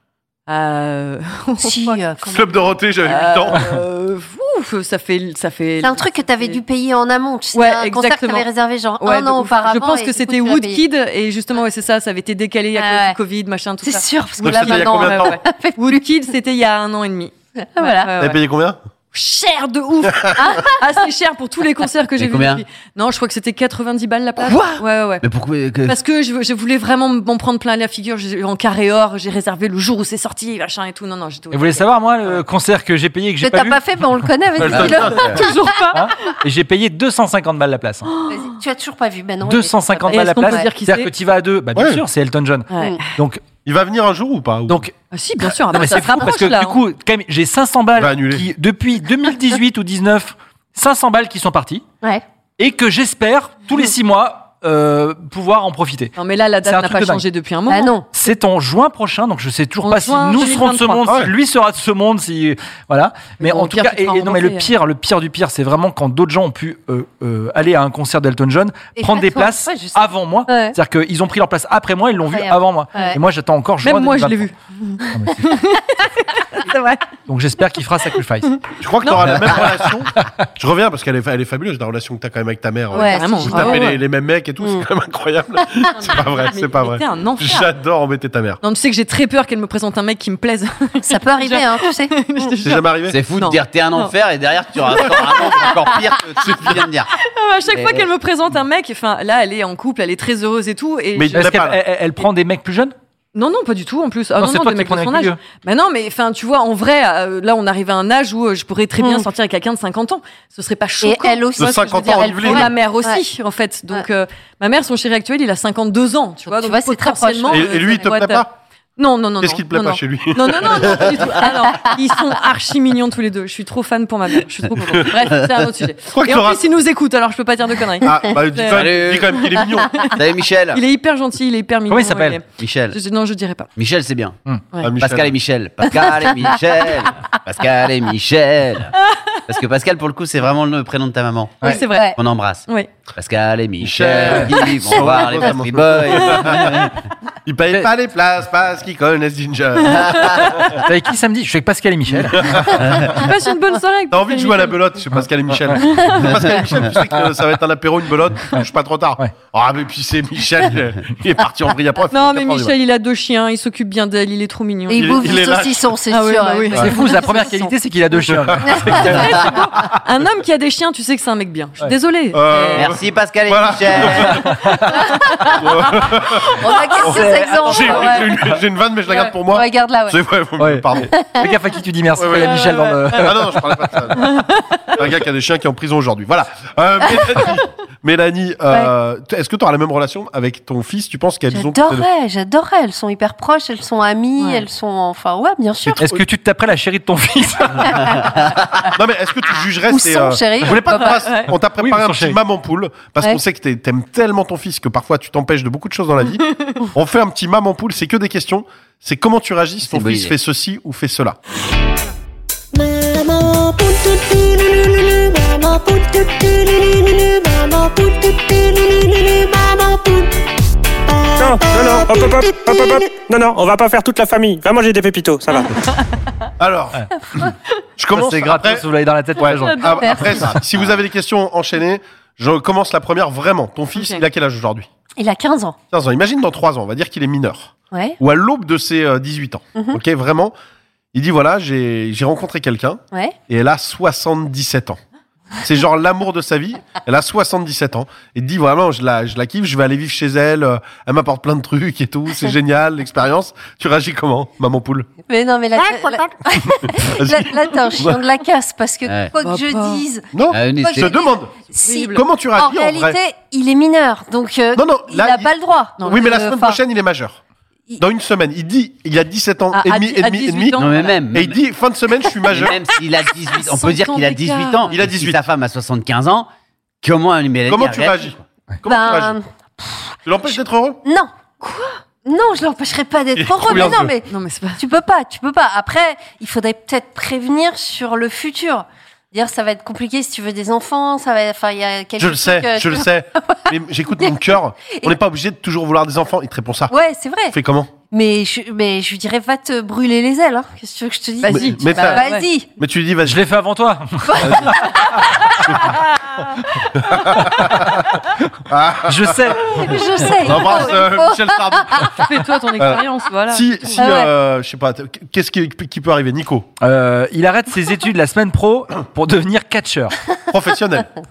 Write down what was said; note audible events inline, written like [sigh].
Euh, [laughs] [laughs] Si, euh, comment- Club Dorothée, j'avais 8 ans. euh, ouf, ça fait ça fait C'est un truc que t'avais dû payer en amont. Tu sais, Ouais, un concert que exactement. t'avais réservé genre Ouais, un de an ouf. auparavant. Je pense et que du coup, c'était tu l'as payé. Woodkid et justement ouais, c'est ça, ça avait été décalé à Ah cause ouais. du Covid, machin, tout C'est ça. sûr, parce que Donc, là c'était il y a maintenant. combien de euh, temps ouais, ouais. Woodkid, c'était il y a un an et demi. Ah, voilà. Ouais, ouais, T'avais ouais. payé combien Cher de ouf, assez cher pour tous les concerts que j'ai Mais vus. combien depuis. Non, je crois que c'était 90 balles la place. Quoi ouais, ouais, ouais. Mais pourquoi que- Parce que je, je voulais vraiment m'en prendre plein la figure. J'ai en carré or, j'ai réservé le jour où c'est sorti, machin et tout. Non, non, j'étais. Et vous voulez savoir, moi, le concert que j'ai payé et que Que j'ai pas t'as vu pas fait, mais on le connaît. Vas-y, Bah, dis-le. toujours pas. hein Et j'ai payé 250 balles la place. hein. Vas-y, Tu as toujours pas vu, ben non. 250 Et balles la est-ce qu'on peut place. dire Oh, qui C'est-à-dire c'est que tu vas à deux. Bah, bien Ouais. sûr, c'est Elton John. Ouais. Donc, Il va venir un jour ou pas ou- donc Ah, si, bien sûr. Non, mais ça c'est se fou parce rapproche, que là, du hein. coup, quand même, j'ai 500 Va balles annuler. qui, depuis 2018 ou 19, 500 balles qui sont parties Ouais. et que j'espère tous Mmh. les 6 mois euh, pouvoir en profiter. Non, mais là, la C'est un date n'a truc pas de dingue. Ah changé depuis un moment. Bah non. C'est en juin prochain, donc je sais toujours En pas si juin nous serons de ce 2023. monde, Ouais. si lui sera de ce monde, si voilà. Mais bon, en au tout pire, cas, tu te et, feras hein. et non mais le rembourser, pire, le pire du pire, c'est vraiment quand d'autres gens ont pu euh, euh, aller à un concert d'Elton John, Et prendre pas des toi. places Ouais, je sais. avant moi. Ouais. C'est-à-dire qu'ils ont pris leur place après moi, ils l'ont vu Incroyable. avant moi. Ouais. Et moi, j'attends encore juin. Même moi, je l'ai 2023. vu. Ah, [laughs] mais c'est- C'est vrai. Donc j'espère qu'il fera [laughs] sacrifice. Je crois que t'auras la même relation. Je reviens parce qu'elle est, elle est fabuleuse, la relation que t'as quand même avec ta mère. euh, Ouais, Carrément. Vous Ah tapez ouais, les, ouais. les mêmes mecs et tout, c'est quand même [laughs] incroyable. c'est pas vrai, Mais- c'est pas mais vrai. t'es un enfer. J'adore embêter ta mère. Non, tu sais que j'ai très peur qu'elle me présente un mec qui [laughs] me plaise. Ça peut arriver, hein, tu sais. [laughs] Je te C'est jure. jamais arrivé C'est fou de Non. dire t'es un Non. enfer et derrière tu auras un enfer encore pire que ce que tu viens de [laughs] dire. Ah, à chaque Mais- fois qu'elle me présente un mec, enfin là, elle est en couple, elle est très heureuse et tout. Et Mais je- Il Est-ce l'a qu'elle pas, là. elle, elle- elle prend des mecs plus jeunes non, non, pas du tout en plus. Ah, Non, non, c'est non, toi des qui mecs de prenais son avec âge. lui. Mais non, mais enfin, tu vois, en vrai, euh, là, on arrive à un âge où euh, je pourrais très bien Mm. sortir avec quelqu'un de 50 ans. Ce serait pas choquant. Et elle aussi. De 50 ans, elle renouvelé. Et pourrait- ma mère aussi, en fait. Donc, euh, ma mère, son chéri actuel, il a 52 ans. Tu vois, Tu donc vois, c'est très potentiellement, Et, euh, et lui, il ça te pourrait plaît être- pas Non, non, non. Qu'est-ce non, qui te plaît non, pas non. chez lui Non, non, non, non, pas du tout. Ah non, ils sont archi mignons tous les deux. Je suis trop fan pour ma mère. Je suis trop contente. Bref, c'est un autre sujet. crois que Et en t'auras- plus, il nous écoute, alors je peux pas dire de conneries. Ah, bah, dis, quand même, Salut. dis quand même qu'il [laughs] est mignon. Salut Michel. Il est hyper gentil, il est hyper mignon. Comment il s'appelle est- Michel. Je- Non, je dirais pas. Michel c'est bien. Ah, Michel. Pascal et Michel. Pascal et [laughs] Michel. Pascal et Michel. Parce que Pascal pour le coup c'est vraiment le prénom de ta maman. Oui, c'est vrai. On embrasse. Oui. Pascal et Michel. Michel. Ils vont voir les Backstreet Boys. Il paye pas les places parce qu'il connaît [laughs] Ginger. T'es avec qui samedi Je suis avec Pascal et Michel. Passe une bonne soirée. avec T'as envie de Pascal jouer à la Michel. belote chez Pascal et Michel. Pascal et Michel, tu sais que ça va être un apéro, une belote, je suis pas trop tard. Ouais. Ah, mais puis c'est Michel, il est parti en vrille après. Non, mais Michel, il a deux chiens, il s'occupe bien d'elle, il est trop mignon. Et il Il est- bouffe il du est lâche. saucisson, c'est Ah oui, sûr. hein. bah oui. ouais. C'est fou, sa première qualité, c'est qu'il a deux chiens. Un homme qui a des chiens, tu sais que c'est un mec bien. Je suis désolée. Euh, Merci Pascal et Voilà. Michel. On a quelques exemples. J'ai ouais. j'ai une, j'ai une vanne, mais je la garde pour moi. Ouais, garde-la, ouais. C'est vrai, vous Ouais. pardon. Fais gaffe à qui tu dis merci. Ouais, ouais. Il y a Michel dans le. Ah non, non, je parlais pas de ça. C'est un gars qui a des chiens qui est en prison aujourd'hui. Voilà. Euh, Mélanie, Mélanie, euh, t- est-ce que tu auras la même relation avec ton fils Tu penses qu'elles ont. J'adorais, j'adorais. Elles sont hyper proches, elles sont amies, Ouais. elles sont. Enfin, ouais, bien sûr. Est-ce que tu te taperais la chérie de ton fils Non, mais est-ce que tu jugerais Où ces, sont, chérie Je voulais pas te Papa. rass- On t'a Oui, où préparé sont, un petit chérie maman poule parce Ouais. qu'on sait que t'es- t'aimes tellement ton fils que parfois tu t'empêches de beaucoup de choses dans [laughs] la vie. On fait un petit maman poule, c'est que des questions. C'est comment tu réagis si C'est ton une bonne fils idée. fait ceci ou fait cela. Maman poule, tout, tout, loulou, maman poule, tout, tout, loulou, loulou, maman poule, tout, tout, loulou, loulou, maman poule. Non, non, non, hop, hop, hop, hop, hop, hop. Non, non, on va pas faire toute la famille. Va manger des pépitos, ça va. Alors, je Comment commence. c'est gratos, après- vous l'avez dans la tête toute la journée. Ah, Après, si- si vous avez des questions enchaînées, je commence la première vraiment. Ton fils, Ok. il a quel âge aujourd'hui Il a 15 ans. 15 ans. Imagine dans 3 ans, on va dire qu'il est mineur. Ouais, Ou à l'aube de ses euh, 18 ans. Mhm. Ok, vraiment. Il dit voilà, j'ai j'ai rencontré quelqu'un ouais. et elle a 77 ans. C'est genre l'amour de sa vie. Elle a 77 ans. Et te dit vraiment, je la, je la kiffe, je vais aller vivre chez elle. euh, Elle m'apporte plein de trucs et tout. [laughs] C'est génial, l'expérience. Tu réagis comment, maman poule Mais non, mais là, là, là, Vas-y. là, t'es un chien de la casse parce que Ouais. quoi que je Papa. dise. Non, quoi que je te dise- demande. Si. Comment tu En réagis en vrai réalité, il est mineur, donc euh, il n'a pas le droit. euh, oui, mais la semaine prochaine, il est majeur. Dans une semaine, il dit, il a 17 ans Ah, et à demi, dix- et à demi, et 18 demi. ans, Non, mais voilà. même, Et [laughs] il dit, fin de semaine, je suis majeur. Même s'il a 18, on peut dire qu'il a 18 d'écart. ans. Il a 18. Si sa femme a 75 ans, comment un millénaire Comment tu réagis Ben, Tu l'empêches d'être heureux non. Quoi non, je l'empêcherai pas d'être Trop heureux. Mais bien non, joué. mais, tu peux pas, tu peux pas. Après, il faudrait peut-être prévenir sur le futur. Dire, ça va être compliqué si tu veux des enfants. Ça va, enfin, il y a quelque Je le sais, truc, euh, je le sais. [laughs] Mais j'écoute mon cœur. On n'est pas obligé de toujours vouloir des enfants. Il te répond ça. Ouais, c'est vrai. Fais comment Mais je, mais je lui dirais, va te brûler les ailes. hein. Qu'est-ce que tu veux que je te dise Mais- mais Bah, ça- vas-y. Mais tu lui dis, vas-y. Je l'ai fait [laughs] avant toi. Je sais. Je sais. [laughs] On embrasse, euh, Michel Sardou. Fais-toi ton Voilà. expérience, voilà. Euh, Si, si, euh, je sais pas, qu'est-ce qui, qui peut arriver, Nico Euh, Il arrête ses études la semaine pro pour devenir catcheur. [laughs] Professionnel. [laughs]